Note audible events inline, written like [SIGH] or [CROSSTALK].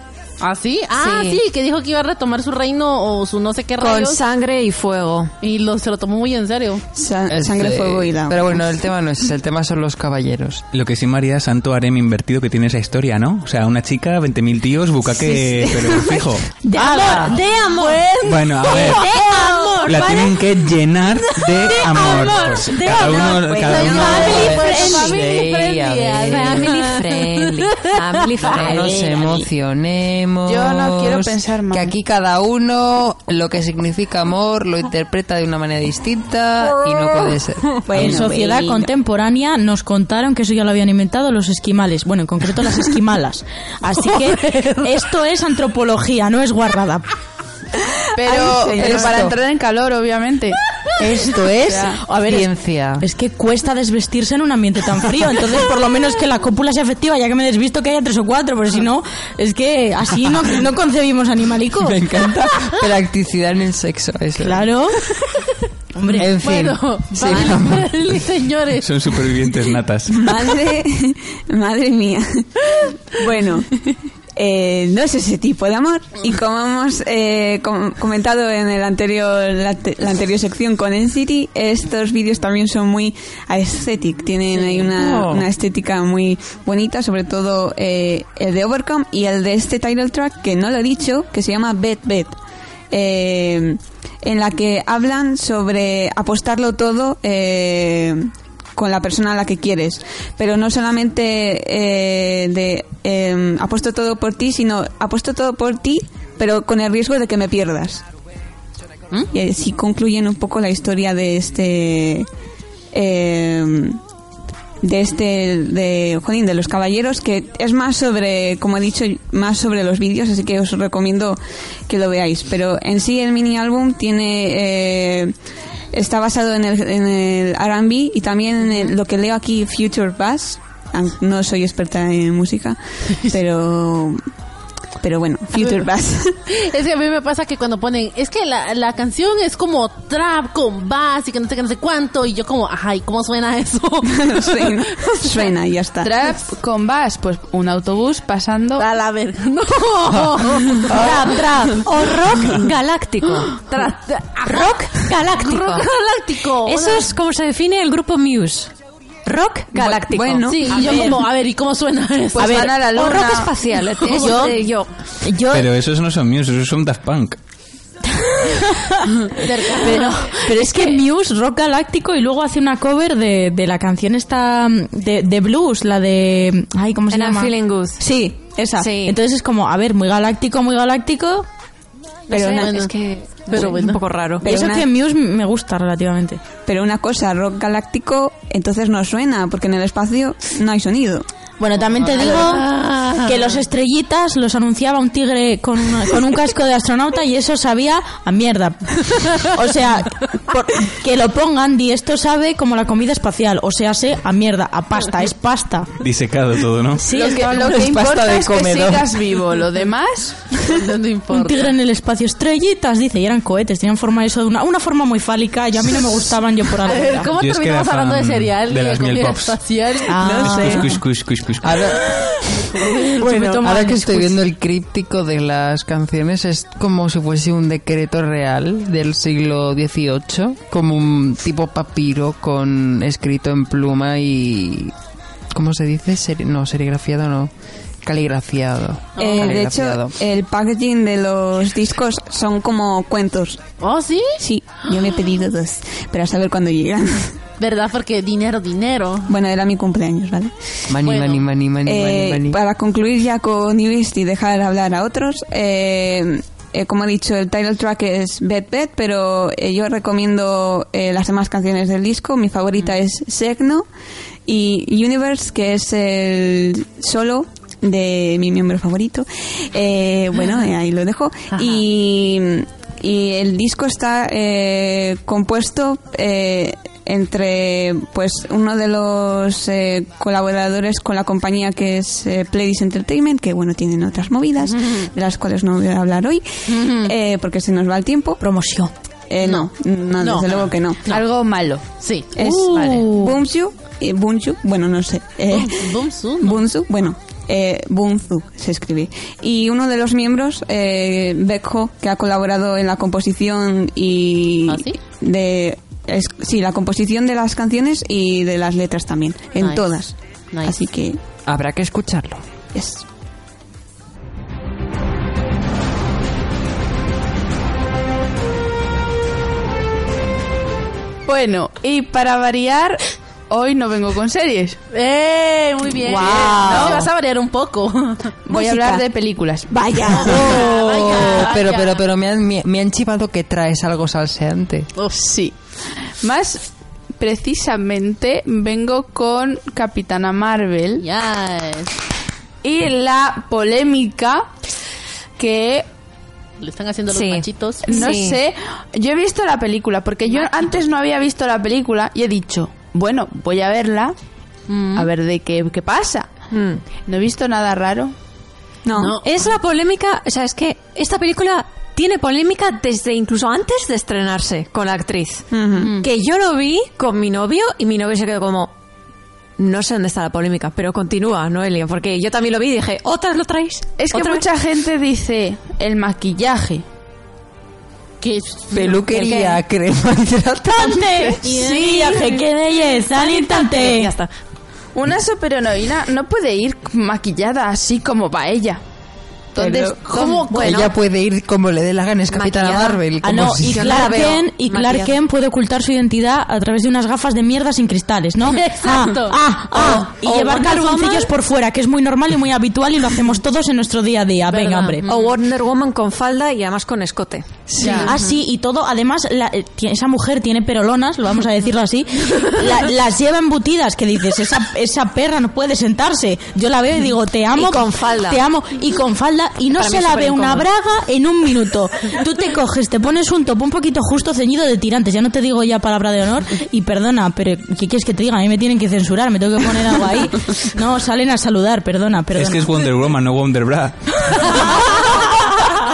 ¿Ah, sí? Ah, sí. Sí. que dijo que iba a retomar su reino o su no sé qué con rayos. sangre y fuego. Y lo, se lo tomó muy en serio. Sa- Este, sangre, fuego y la. [LAUGHS] Pero bueno, el tema no es ese, el tema son los caballeros. Lo que sí, María, santo harem invertido que tiene esa historia, ¿no? O sea, una chica, 20.000 tíos, bucaque, pero fijo. De amor, de amor. Bueno, a ver. amor, La tienen que llenar de amor. amor, Pues de cada amor. uno, Pues cada no, uno- a ver, friendly. sí, Family a ver. eh, [LAUGHS] Family friendly. Family No nos [LAUGHS] friendly. emocionemos. Yo no quiero pensar mal. Que aquí cada uno lo que significa amor lo interpreta de una manera distinta y no puede [LAUGHS] ser. en sociedad contemporánea nos contaron que eso ya lo habían inventado los esquimales, bueno, en concreto las esquimalas. Así [LAUGHS] que esto es antropología, no es guarrada. Pero, Ay, señor. pero para Esto. entrar en [LAUGHS] calor, obviamente. Esto es a ver, es- ciencia. [LAUGHS] Es que cuesta desvestirse en un ambiente tan frío, entonces por lo menos que la cópula sea efectiva, ya que me desvisto que haya tres o cuatro, porque si no, es que así no, no concebimos animalicos. Me encanta practicidad en el sexo. Eso. Claro. Hombre, En fin. Bueno, Sí, vamos. vale, [LAUGHS] señores. Son supervivientes [LAUGHS] natas. Madre, madre mía. Bueno, eh, no es ese tipo de amor. Y como hemos eh, com- comentado en el anterior, la, te- la anterior sección con NCT, estos vídeos también son muy aesthetic. Tienen ahí una, Oh. una estética muy bonita, sobre todo eh, el de Overcome y el de este title track, que no lo he dicho, que se llama Bed Bed. eh, en la que hablan sobre apostarlo todo eh, con la persona a la que quieres. Pero no solamente eh, de eh, apuesto todo por ti, sino apuesto todo por ti, pero con el riesgo de que me pierdas. Y así concluyen un poco la historia de este. eh, de este de jolín de los caballeros que es más sobre como he dicho más sobre los vídeos así que os recomiendo que lo veáis pero en sí el mini álbum tiene eh, está basado en el, en el R&B y también en el- lo que leo aquí Future Bass Aunque no soy experta en música pero pero bueno Future [LAUGHS] Bass Es que a mí me pasa que cuando ponen, es que la, la canción es como trap con bass y que no sé qué, no sé cuánto, y yo como, ay, ¿cómo suena eso? suena, suena y ya está Trap con vas, pues un autobús pasando. A la verga, no. trap, trap. O rock galáctico. Trap, trap. Rock galáctico. Rock galáctico. Eso Una- es como se define el grupo Muse. Rock galáctico. bueno. Sí, y yo como, a ver, ¿y cómo suena eso? Pues a ver, van a la luna. O rock [LAUGHS] espacial. eh, Yo- eh, yo. yo Pero esos no son míos, esos son Daft Punk. [LAUGHS] Pero, pero es que Muse, rock galáctico, y luego hace una cover de, de la canción esta mm, de, de blues, la de... Ay, ¿cómo se And I'm llama? feeling good. sí esa Sí. Entonces es como, a ver, muy galáctico, muy galáctico. pero Pero una- es que Pero es bueno. un poco raro. Pero y eso una- que Muse me gusta relativamente. Pero una cosa, rock galáctico, entonces no suena, porque en el espacio no hay sonido. Bueno, también te digo que los estrellitas los anunciaba un tigre con, una- con un casco de astronauta y eso sabía a mierda. O sea, por- que lo pongan, di esto sabe como la comida espacial. O sea, sé a mierda, a pasta, es pasta. Disecado todo, ¿no? Sí, lo es que, como lo que es pasta importa de es que comedor. sigas vivo. Lo demás, No, no un importa. tigre en el espacio. Estrellitas, dice, y eran cohetes, tenían forma eso de una, una forma muy fálica y a mí no me gustaban yo por A algo. ver, ¿cómo Yo es que terminamos era hablando de fan cereal de y de Ah, las comida Meal Pops. espacial? Ah. No sé. Cush, cush, cush, cush, cush. Ahora, bueno, chupetón ahora mal, que estoy pues. viendo el críptico de las canciones, es como si fuese un decreto real del siglo XVIII, como un tipo papiro con escrito en pluma y... ¿Cómo se dice? Seri- no, serigrafiado no. Caligrafiado. Eh, de Caligrafiado. hecho, el packaging de los discos son como cuentos. ¿Oh, sí? Sí, yo me he pedido dos, pero a saber cuándo llegan. [LAUGHS] ¿Verdad? Porque dinero, dinero. Bueno, era mi cumpleaños, ¿vale? Mani, Bueno. mani, mani, mani, Eh, mani, mani. Para concluir ya con Ibis y dejar hablar a otros, eh, eh, como he dicho, el title track es Bed Bed, pero eh, yo recomiendo eh, las demás canciones del disco. Mi favorita es Segno y Universe, que es el solo de mi miembro favorito. Eh, bueno, eh, ahí lo dejo. Y, y el disco está eh, compuesto... eh, entre pues uno de los eh, colaboradores con la compañía que es eh, Pledis Entertainment, que bueno, tienen otras movidas, de las cuales no voy a hablar hoy, eh, porque se nos va el tiempo. Promoción. Eh, no, no, No. desde luego que no. algo malo. Sí. Es Uh. Bumsu, eh, Bunsu, bueno, no sé. eh, Boom, zoom. Bunsu, bueno, eh, Bunzu se escribe. Y uno de los miembros, eh, Bekho, que ha colaborado en la composición y ¿Ah, sí? de es- sí, la composición de las canciones y de las letras también, en Nice. todas. Nice. Así que Habrá que escucharlo. es Bueno, y para variar, hoy no vengo con series. ¡Eh! Muy bien. Guau. No, Ah. vas a variar un poco. [LAUGHS] Voy a hablar de películas. Vaya. [LAUGHS] Vaya, Oh. vaya. pero, pero, pero me han, me, me han chivado que traes algo salseante. Oh, Sí. Más precisamente vengo con Capitana Marvel Yes. y la polémica que Le están haciendo Sí. los machitos. no Sí. sé, yo he visto la película porque yo antes no había visto la película y he dicho, bueno, voy a verla Mm. a ver de qué, qué pasa. No he visto nada raro. no, No. Es la polémica, o sea, es que esta película tiene polémica desde incluso antes de estrenarse con la actriz. Mm. Que yo lo vi con mi novio y mi novio se quedó como... No sé dónde está la polémica, pero continúa, Noelia, porque yo también lo vi y dije, ¿otras lo traéis? Es que ¿Otra vez?". mucha gente dice el maquillaje. Que Peluquería, crema [LAUGHS] hidratante. Sí, que qué belleza, al instante. Ya está. Una superheroína no puede ir maquillada así como va ella. Entonces, Pero, ¿cómo? Ella puede ir como le dé la gana, es Capitana Maquillada. Marvel. Ah, como no, si- y yo no la Clark, veo Kent, y Clark maquillada. Kent puede ocultar su identidad a través de unas gafas de mierda sin cristales, ¿no? Exacto. Ah, ah, ah. y o llevar Wonder calzoncillos Woman. por fuera, que es muy normal y muy habitual y lo hacemos todos en nuestro día a día. ¿Verdad? Venga, hombre. O Wonder Woman con falda y además con escote. Sí. Ah, sí, y todo. Además, la- eh, ti- esa mujer tiene perolonas, lo vamos a decirlo [LAUGHS] así. la- las lleva embutidas, que dices, esa, esa perra no puede sentarse. Yo la veo y digo, te amo. Y con falda. Te amo. Y con falda. Y no Para mí se es la ve una superincómodo. braga en un minuto. Tú te coges, te pones un top un poquito justo ceñido de tirantes. Ya no te digo ya palabra de honor. Y perdona, pero ¿qué quieres que te diga? A mí me tienen que censurar, me tengo que poner algo ahí. No, salen a saludar, perdona, perdona. Es que es Wonder Woman, no Wonder Bra.